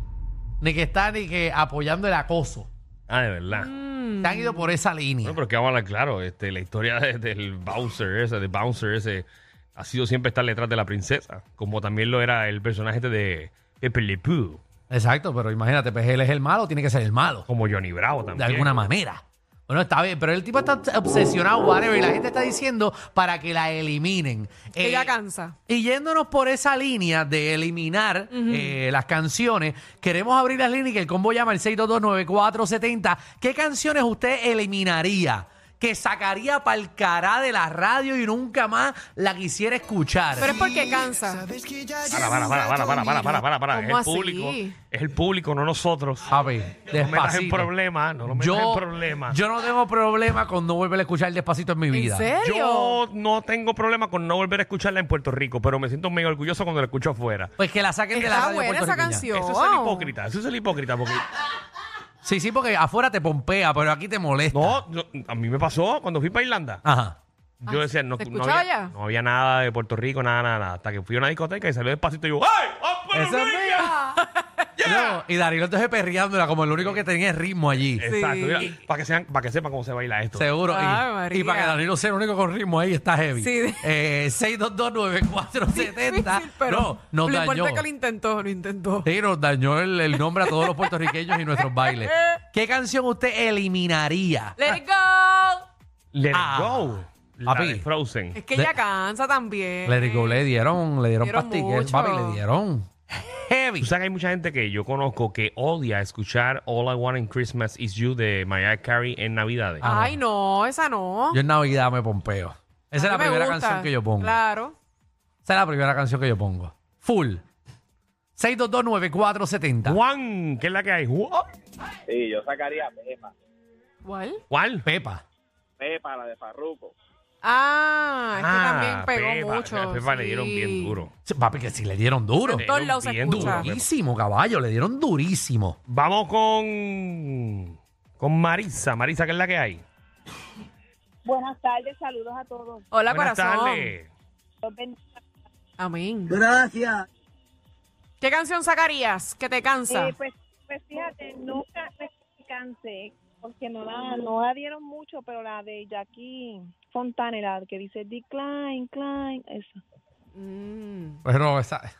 Ni que está ni que apoyando el acoso. Ah, de verdad. Se han ido por esa línea. No, pero que vamos a hablar claro, este, la historia de- del Bowser ese, de Bouncer ese, ha sido siempre estar detrás de la princesa, como también lo era el personaje este de Pepe Le Pew, Exacto, pero imagínate, pues él es el malo, tiene que ser el malo. como Johnny Bravo también. de alguna manera. Bueno, está bien, pero el tipo está obs- obsesionado, whatever, y la gente está diciendo para que la eliminen. Ella Eh, cansa. Y yéndonos por esa línea de eliminar eh, las canciones, queremos abrir las líneas y que el combo llama al 6229470. ¿Qué canciones usted eliminaría? Que sacaría para el cará de la radio y nunca más la quisiera escuchar. Pero es porque cansa. Para, para, para, para, para, para, para, para, para. Es ¿Cómo el público. así? Es el público, no nosotros. A ver, No me metas en despacito. problema, no lo metas en problema. yo no tengo problema con no volver a escuchar despacito en mi vida. ¿En serio? Yo no tengo problema con no volver a escucharla en Puerto Rico, pero me siento medio orgulloso cuando la escucho afuera. Pues que la saquen de la Está radio pues, buena esa puertorriqueña. canción. Eso es el hipócrita, eso es el hipócrita, porque Sí, sí, porque afuera te pompea, pero aquí te molesta. no, yo- a mí me pasó cuando fui para Irlanda. Ajá. Yo Ah, decía, no, ¿te no escuchaba había, ya? no había nada de Puerto Rico, nada, nada, nada. Hasta que fui a una discoteca y salió despacito y yo, ¡ay! ¡Ah, Puerto Esa es Rico! mía. No, y Darío entonces perreándola como el único que tenía el ritmo allí. Exacto, Sí. mira, para que, sean- para que sepan cómo se baila esto. Seguro. Y- Ay, y, María. para que Danilo sea el único con ritmo ahí, está heavy. Sí. Eh, 6229470. Difícil, pero no, nos lo dañó. importante es que lo intentó, lo intentó. Sí, nos dañó el, el nombre a todos los puertorriqueños y nuestros bailes. ¿Qué canción usted eliminaría? Let it go. Let it Ah. go. La Papi. de Frozen. Es que Le- ella cansa también. Let it go, le dieron, le dieron, Eh, Dieron pastiquel, mucho. papi, le dieron. Heavy. Tú sabes que hay mucha gente que yo conozco que odia escuchar All I Want in Christmas Is You de Mariah Carey en Navidades. Ah, Ay, no, esa no. Yo en Navidad me pompeo. Esa es A la mí me primera gusta. canción que yo pongo. Claro. Esa es la primera canción que yo pongo. Full. 6229470. Juan, ¿qué es la que hay? Ju- oh, Sí, yo sacaría Pepa. ¿Cuál? ¿Cuál? Pepa. Pepa, la de Farruco. Ah, es que Ah, también pegó Pepa. mucho. A Pepa le sí. dieron bien duro. Sí, Papi, que si le dieron duro. Le todos dieron lados se bien escucha. duro, Pepa. Durísimo, caballo. Le dieron durísimo. Vamos con. Con Marisa. Marisa, ¿qué es la que hay? Buenas tardes, saludos a todos. Hola, Buenas corazón. tardes. Dios bendiga. Amén. Gracias. ¿Qué canción sacarías que te cansa? Eh, pues, pues fíjate, nunca me cansé, porque no la, no la dieron mucho, pero la de Jackie Fontanera, que dice decline, decline, esa. Mm. Pero esa-